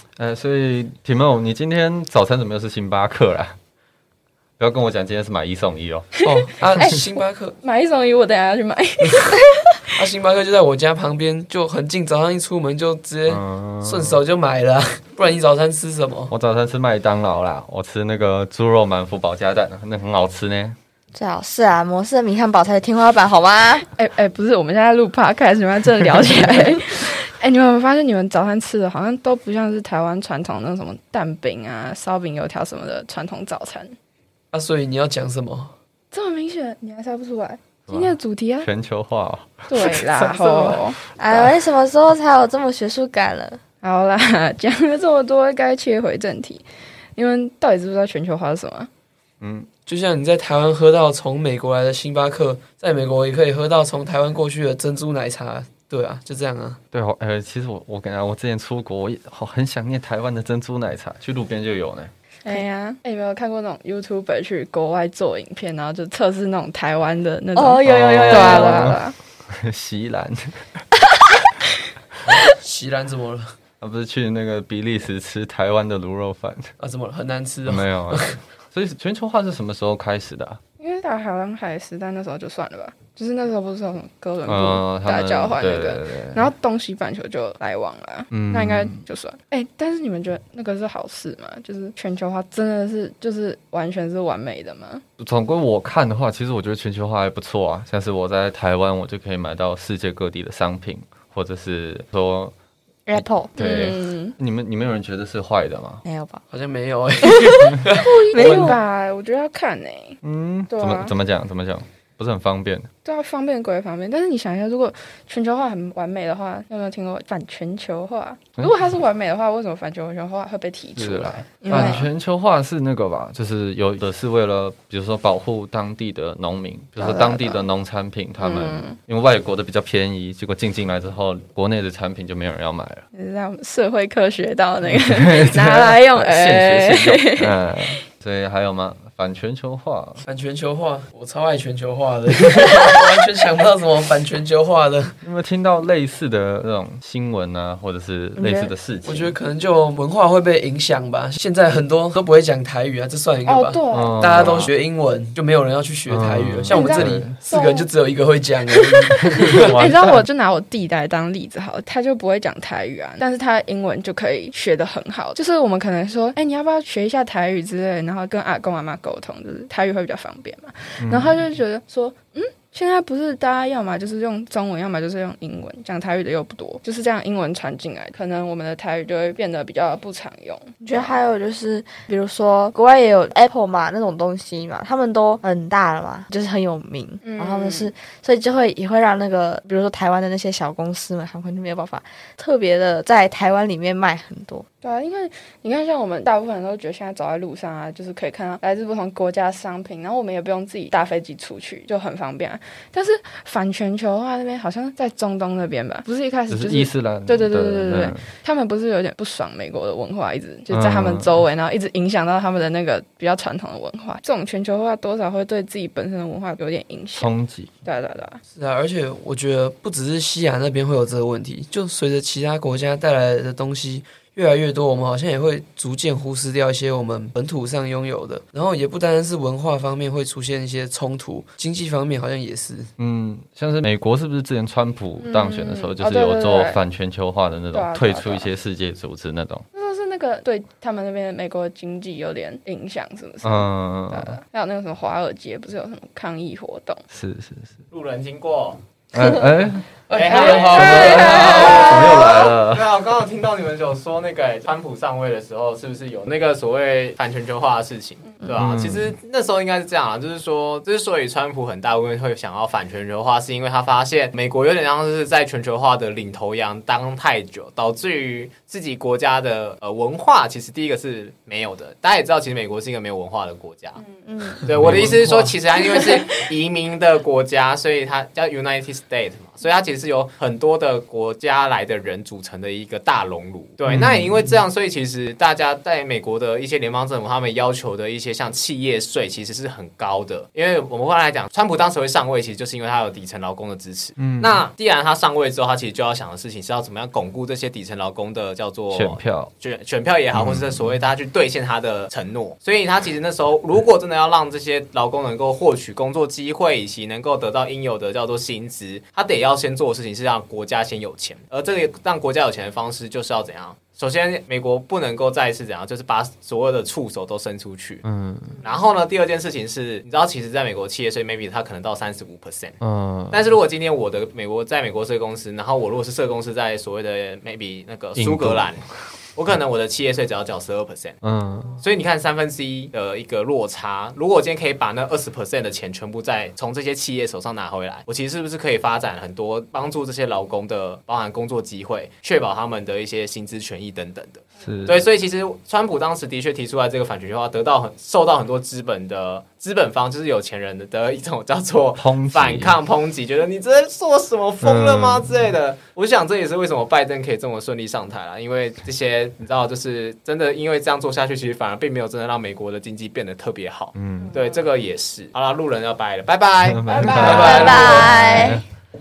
呃，所以 Timo，你今天早餐怎么又是星巴克啦？不要跟我讲今天是买一送一哦。哦，啊，星巴克，买一送一，我等一下要去买。 啊，星巴克就在我家旁边，就很近，早上一出门就直接嗯，顺手就买了， 不然你早餐吃什么？我早餐吃麦当劳啦，我吃那个猪肉满福保加蛋，那很好吃呢。最好是啊，摩斯的米汉堡才是天花板，好吗？哎哎，不是，我们现在录 podcast，你们真的聊起来。哎，你们有没有发现你们早餐吃的好像都不像是台湾传统那种什么蛋饼啊、烧饼、油条什么的传统早餐，啊，所以你要讲什么？这么明显你还猜不出来？今天的主题啊，全球化哦，对啦，什么吼，哎，你什么时候才有这么学术感了？好啦， 讲了这么多，该切回正题。你们到底知不知道全球化是什么啊？嗯，就像你在台湾喝到从美国来的星巴克，在美国也可以喝到从台湾过去的珍珠奶茶，对啊，就这样啊。对哦，呃，其实我我感觉我之前出国，我也好很想念台湾的珍珠奶茶，去路边就有呢。 哎呀，哎，有没有看过那种 YouTuber 去国外做影片，然后就测试那种台湾的那种？哦，有有有有对啊，对有，啊，对啊。席兰，席兰怎么了？而啊不是去那个比利时吃台湾的卤肉饭。啊，怎么了？很难吃哦。没有啊。 所以全球化是什么时候开始的、啊？因为打海湾海时代那时候就算了吧，就是那时候不是有什么哥伦嗯，布他大们交换那对个，对对对，然后东西半球就来往了啊，嗯那应该就算。哎、但是你们觉得那个是好事吗？就是全球化真的是就是完全是完美的吗？总归我看的话，其实我觉得全球化还不错啊。像是我在台湾，我就可以买到世界各地的商品，或者是说， Apple 对， 嗯、你们你们有人觉得是坏的吗？啊没有吧？好像没有哎、没有吧？我觉得要看呢、嗯，对啊怎么怎么讲？怎么讲？不是很方便。对啊，方便归方便，但是你想一下，如果全球化很完美的话，有没有听过反全球化？嗯如果它是完美的话，为什么反全球化会被提出是啦 来？因为反全球化是那个吧，就是有的是为了，比如说保护当地的农民，比如说当地的农产品，他们嗯因为外国的比较便宜，结果进进来之后，国内的产品就没有人要买了。就是让社会科学 到那个拿来用，哎、现学现用。嗯，所以还有吗？反全球化，反全球化，我超爱全球化的， 我完全想不到什么反全球化的。有没有听到类似的那种新闻啊，或者是类似的事情？我觉得可能就文化会被影响吧。现在很多都不会讲台语啊，这算一个哦吧，。对，嗯大家都学英文，就没有人要去学台语了。嗯像我们这你里知道四个人就只有一个会讲而已。 哎完 你知道蛋，我就拿我弟来当例子好了，他就不会讲台语啊，但是他英文就可以学得很好。就是我们可能说，哎、你要不要学一下台语之类的，然后跟阿公阿妈沟通，就是台语会比较方便嘛。然后他就觉得说，嗯。现在不是大家要么就是用中文，要么就是用英文，讲台语的又不多，就是这样英文传进来，可能我们的台语就会变得比较不常用。我觉得还有就是，比如说国外也有 Apple 嘛那种东西嘛，他们都很大了嘛，就是很有名，嗯然后他们是，所以就会也会让那个，比如说台湾的那些小公司们，他们就没有办法特别的在台湾里面卖很多。对啊，因为你看，像我们大部分人都觉得现在走在路上啊，就是可以看到来自不同国家的商品，然后我们也不用自己搭飞机出去，就很方便、啊。但是反全球化那边好像在中东那边吧，不是一开始只就是是伊斯兰，对对对对对对嗯他们不是有点不爽美国的文化，一直就在他们周围，然后一直影响到他们的那个比较传统的文化。这种全球化多少会对自己本身的文化有点影响。冲击。对啊对啊对啊，是啊，而且我觉得不只是西亚那边会有这个问题，就随着其他国家带来的东西越来越多，我们好像也会逐渐忽视掉一些我们本土上拥有的。然后也不单单是文化方面会出现一些冲突，经济方面好像也是。嗯，像是美国是不是之前川普当选的时候，嗯就是哦对有对做对反全球化的那对啊种，退对啊出一些世界组织那种？那就是那个对他们那边的美国经济有点影响，是不是？嗯对啊，对啊还有那个什么华尔街，不是有什么抗议活动？是是是。路人经过，哎哎，哎哈喽好怎么又来了？对啊，我刚刚听到你们有说那个川普上位的时候，是不是有那个所谓反全球化的事情，对吧、嗯其实那时候应该是这样啊，就是说，之所以川普很大部分会想要反全球化，是因为他发现美国有点像是在全球化的领头羊当太久，导致于自己国家的呃文化，其实第一个是没有的。大家也知道，其实美国是一个没有文化的国家，嗯，对，我的意思是没说，文化其实它因为是移民的国家，所以它叫 United States 嘛，所以它其实是由很多的国家来的人组成的一个大熔炉。嗯对，那也因为这样，所以其实大家在美国的一些联邦政府，他们要求的一些像企业税其实是很高的，因为我们后来讲，川普当时会上位，其实就是因为他有底层劳工的支持。 嗯那既然他上位之后，他其实就要想的事情是要怎么样巩固这些底层劳工的叫做选票，选选票也好，或者是所谓大家去兑现他的承诺，所以他其实那时候如果真的要让这些劳工能够获取工作机会，以及能够得到应有的叫做薪资，他得要先做的事情是让国家先有钱，而这个让国家有钱的方式就是要怎样？首先，美国不能够再一次怎样，就是把所有的触手都伸出去。嗯然后呢，第二件事情是，你知道，其实在美国企业税 maybe 它可能到三十五 percent。嗯，但是如果今天我的美国在美国设公司，然后我如果是设公司在所谓的 maybe 那个印度苏格兰，我可能我的企业税只要缴十二 percent，嗯所以你看三分之一的一个落差，如果我今天可以把那二十 percent 的钱全部再从这些企业手上拿回来，我其实是不是可以发展很多帮助这些劳工的，包含工作机会，确保他们的一些薪资权益等等的。是，对，所以其实川普当时的确提出来这个反全球化，得到很受到很多资本的资本方，就是有钱人的的一种叫做抨击反抗抨击，觉得你这在做什么疯了嗯吗、之类的。我想这也是为什么拜登可以这么顺利上台了，因为这些你知道，就是真的因为这样做下去，其实反而并没有真的让美国的经济变得特别好。嗯，对，这个也是。好了，路人要掰了，拜拜，拜拜拜拜。